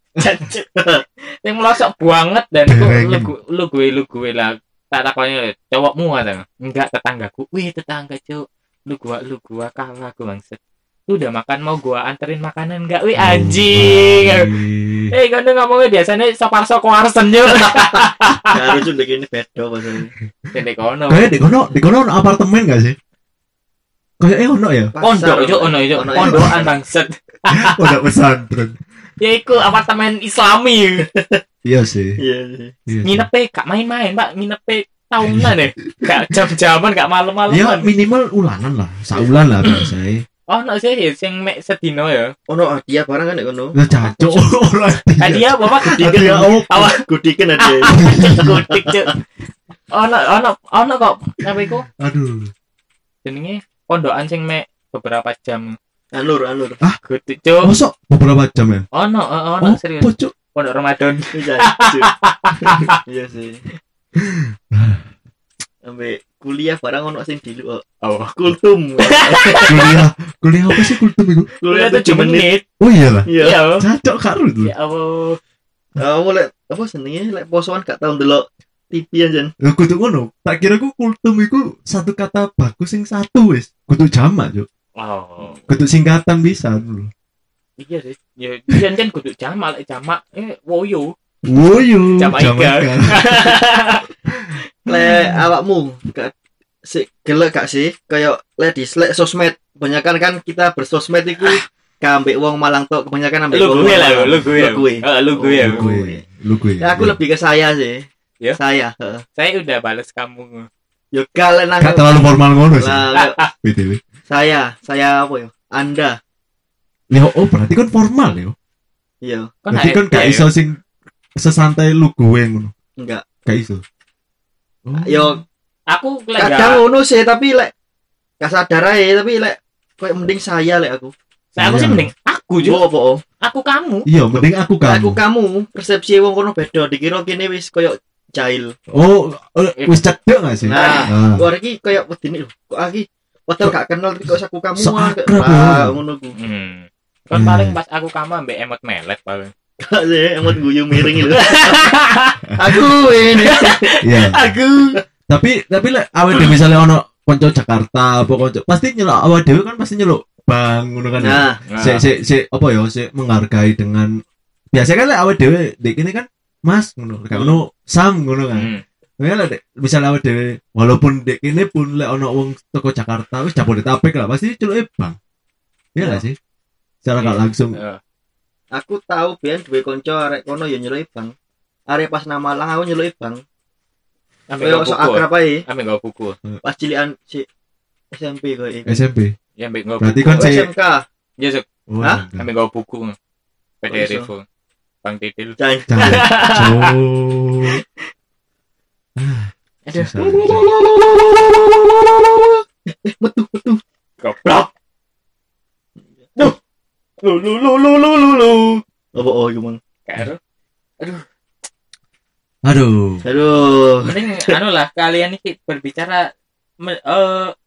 sing melosok banget dan iku Dereng. lu gu- lu gue lu gue lah tak takoni ya, cowokmu kata enggak tetanggaku wih tetangga cuk lu gua lu gua kalah aku bangset lu udah makan mau gua anterin makanan enggak wih anjing Anjing. Eh, kan dia ngomongnya biasanya sopar sokoarsen yo. gak harus udah gini bedo maksudnya Jadi kono. Kayak di kono, di kono ono apartemen gak sih? Kayaknya ono ya? Pondok yo ono yo Ono, ya? pondokan bangset. Pondok pesantren. Ya iku apartemen Islami. Iya sih. iya iya. Iya. sih. Nginepe gak main-main, Pak. Nginepe tahunan ya. Gak jam-jaman, gak Ya malam-malaman. minimal ulanan lah, saulan lah biasanya. Ono sih ya sing mek sedino ya. ono hadiah barang kan ono Nah cacok orang dia. Hadiah bapak Tadi gede oh gudikan hadiah gotik cuk. Ono ono ono kok apa iku aduh. jenenge pondokan sing mek beberapa jam anur anur gotik cuk. Mosok beberapa jam ya? Ono eh, ono Oh, serius pocok. pondok Ramadan. Iya, iya sih ambil kuliah barang ono sing dilu oh. Oh. kultum Kuliah, kuliah apa sih kultum itu? Kuliah 7 menit. Oh iyalah. iya Iya. Cacok karun tuh. Ya Allah. aku lek apa senengnya lek posoan gak tau ndelok TV aja Lah kudu ngono. Tak kira ku kultum iku satu kata bagus sing satu wis. Kudu jamak, Cuk. Oh. Kudu singkatan bisa lho. Iya sih. Ya jan jan kudu jamak lek jamak eh woyo. Woyo, Jamaika. lek awakmu gak si gelek gak sih kayak lek di lek sosmed kebanyakan kan kita bersosmed iku kambek wong Malang tok kebanyakan ambek wong gue. Malang. Lu gue. Heeh, lu gue. Oh, ya. Lu Iya, gue, lu gue. Ya, aku lebih ke saya sih Ya? saya heeh. Saya udah balas kamu. yo kalian nang Gak terlalu formal ngono sih. lah, lek BTW. saya saya apa ya anda Lho, oh berarti kan formal ya. iya Berarti kan gak gak iso ya. sing sesantai lu gue ngono. enggak Gak iso. Oh. yo Aku lek ya, kadang gak. ngono sih tapi lek gak sadar aja tapi lek kayak mending saya lek aku Saya aku sih Iya. mending aku Yo juga. apa oh? Aku kamu. Iya, mending aku kamu. aku kamu persepsi wong kono beda dikira kene wis koyo jahil Oh, eh, wis cedek gak sih? Nah, Ah. luar iki kayak wedine lho. Kok aki padahal ah, gak kenal tapi kok aku kamu Seakrab, ah, kayak- ya. ah ngono ku. Hmm. Kan Hmm. paling pas aku kamu ambek emot melet paling. Gak sih, emot guyu miring lho. aku ini. Iya. Aku. tapi tapi lek awal dhewe misalnya ono konco Jakarta apa konco pasti nyelok awal dhewe kan pasti nyelok bang ngono kan. ya. Nah, Nah, Sik sik sik apa ya sik menghargai dengan biasanya kan lek awal dhewe dek ini kan Mas ngono kan ono Sam ngono kan. hmm. Ya lah dek misalnya awal dhewe walaupun dek ini pun lek ono wong toko Jakarta wis Jabodetabek lah pasti celuke bang. Iya lah sih. Secara gak langsung. Eh, aku tahu biyen duwe kanca arek kono ya nyeloki Bang. Arek pas nama lang aku nyeloki Bang. Ambek Kayak gak sok kuku. akrab ae. Ambek gak kuku. Pas cilikan si SMP kok iki. SMP. Ya ambek gak Berarti kuku. kan si SMK. Ya sok Oh, Hah? enggak. ambek gak kuku. Kok Pede iso? Revo. Bang Titil. Jan. Jangan. Cuk. Aduh. Susah, Cuk. Metu metu. Goblok. Duh. Lu lu lu lu lu lu lu. Apa oh iku mang. Karo. Aduh. Aduh. Mending anu lah kalian ini berbicara me, eh,